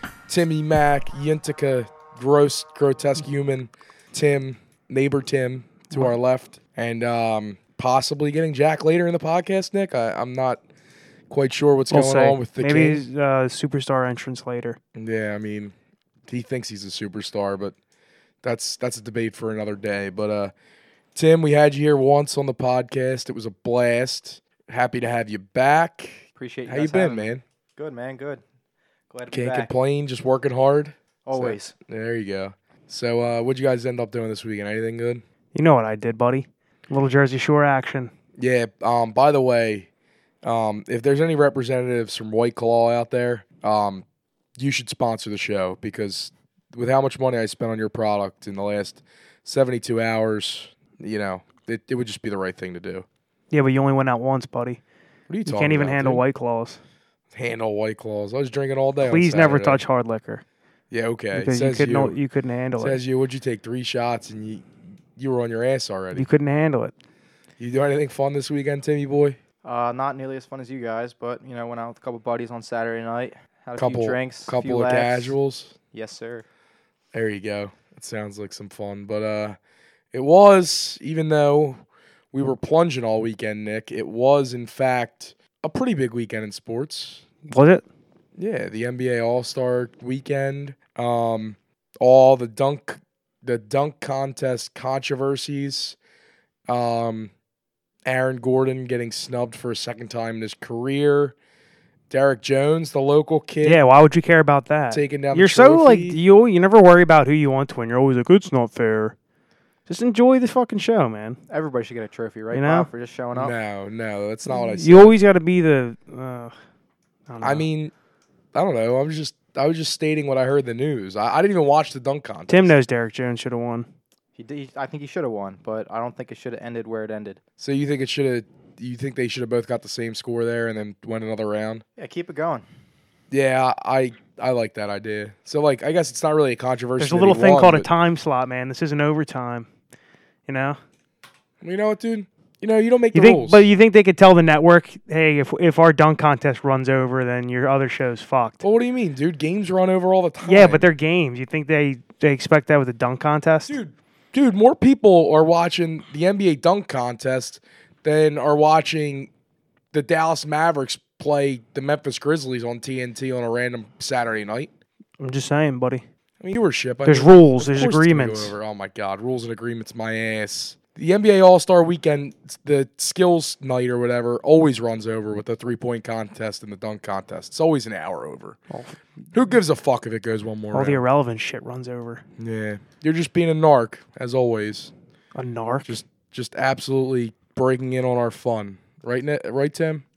Timmy Mack, Yintica, gross, grotesque human, Tim, neighbor Tim to our left, and um, possibly getting Jack later in the podcast. Nick, I, I'm not quite sure what's We'll going see. on with the maybe Kings. uh, superstar entrance later. Yeah, I mean, he thinks he's a superstar, but that's that's a debate for another day. But uh Tim, we had you here once on the podcast. It was a blast. Happy to have you back. Appreciate you. How you guys been, having me. man? Good, man. Good. Glad to be Can't back. complain, just working hard. Always. There you go. So uh what'd you guys end up doing this weekend? Anything good? You know what I did, buddy? Little Jersey Shore action. Yeah, um by the way, um if there's any representatives from White Claw out there, um you should sponsor the show because with how much money I spent on your product in the last 72 hours, you know, it, it would just be the right thing to do. Yeah, but you only went out once, buddy. What are you You talking can't even about, handle dude? white claws. handle white claws. I was drinking all day. on Please never Saturday. touch hard liquor Yeah, okay. because you says couldn't you, you, couldn't handle it. says you. Would you take three shots and you you were on your ass already? You couldn't handle it. You do anything fun this weekend, Timmy boy? Uh, not nearly as fun as you guys, but you know, went out with a couple buddies on Saturday night. Had a couple few drinks, couple few of laughs. casuals. Yes, sir. There you go. It sounds like some fun, but uh, it was even though we were plunging all weekend, Nick. It was in fact a pretty big weekend in sports. Was it? Yeah, the NBA All Star Weekend, um, all the dunk, the dunk contest controversies, um, Aaron Gordon getting snubbed for a second time in his career, Derek Jones, the local kid, Yeah. Why would you care about that? taking down. You're the so like trophy. you. You never worry about who you want to win. You're always like, it's not fair. Just enjoy the fucking show, man. Everybody should get a trophy, right? You know? Bob, for just showing up. no, no, that's not what I said. You always got to be the. Uh, I, don't I know. mean, I don't know. I was just, I was just stating what I heard in the news. I, I didn't even watch the dunk contest. Tim knows Derek Jones should have won. He did. I think he should have won, but I don't think it should have ended where it ended. So you think it should have? You think they should have both got the same score there and then went another round? Yeah, keep it going. Yeah, I I like that idea. So like, I guess it's not really a controversy. There's a that little he thing won, called a but- time slot, man. This isn't overtime. You know, You know what, dude? You know you don't make you the think, rules. but you think they could tell the network, hey, if if our dunk contest runs over, then your other show's fucked. well, what do you mean, dude? Games run over all the time. yeah, but they're games. You think they they expect that with a dunk contest? dude, dude. More people are watching the NBA dunk contest than are watching the Dallas Mavericks play the Memphis Grizzlies on TNT on a random Saturday night. I'm just saying, buddy. I mean, viewership. I There's mean, rules. Of There's course it's gonna agreements. go over. Oh my God, rules and agreements, my ass. The NBA All Star Weekend, the skills night or whatever, always runs over with the three point contest and the dunk contest. It's always an hour over. All, Who gives a fuck if it goes one more? all the round? irrelevant shit runs over. yeah, you're just being a narc as always. A narc. Just, just absolutely breaking in on our fun, right? Ni- Right, Tim.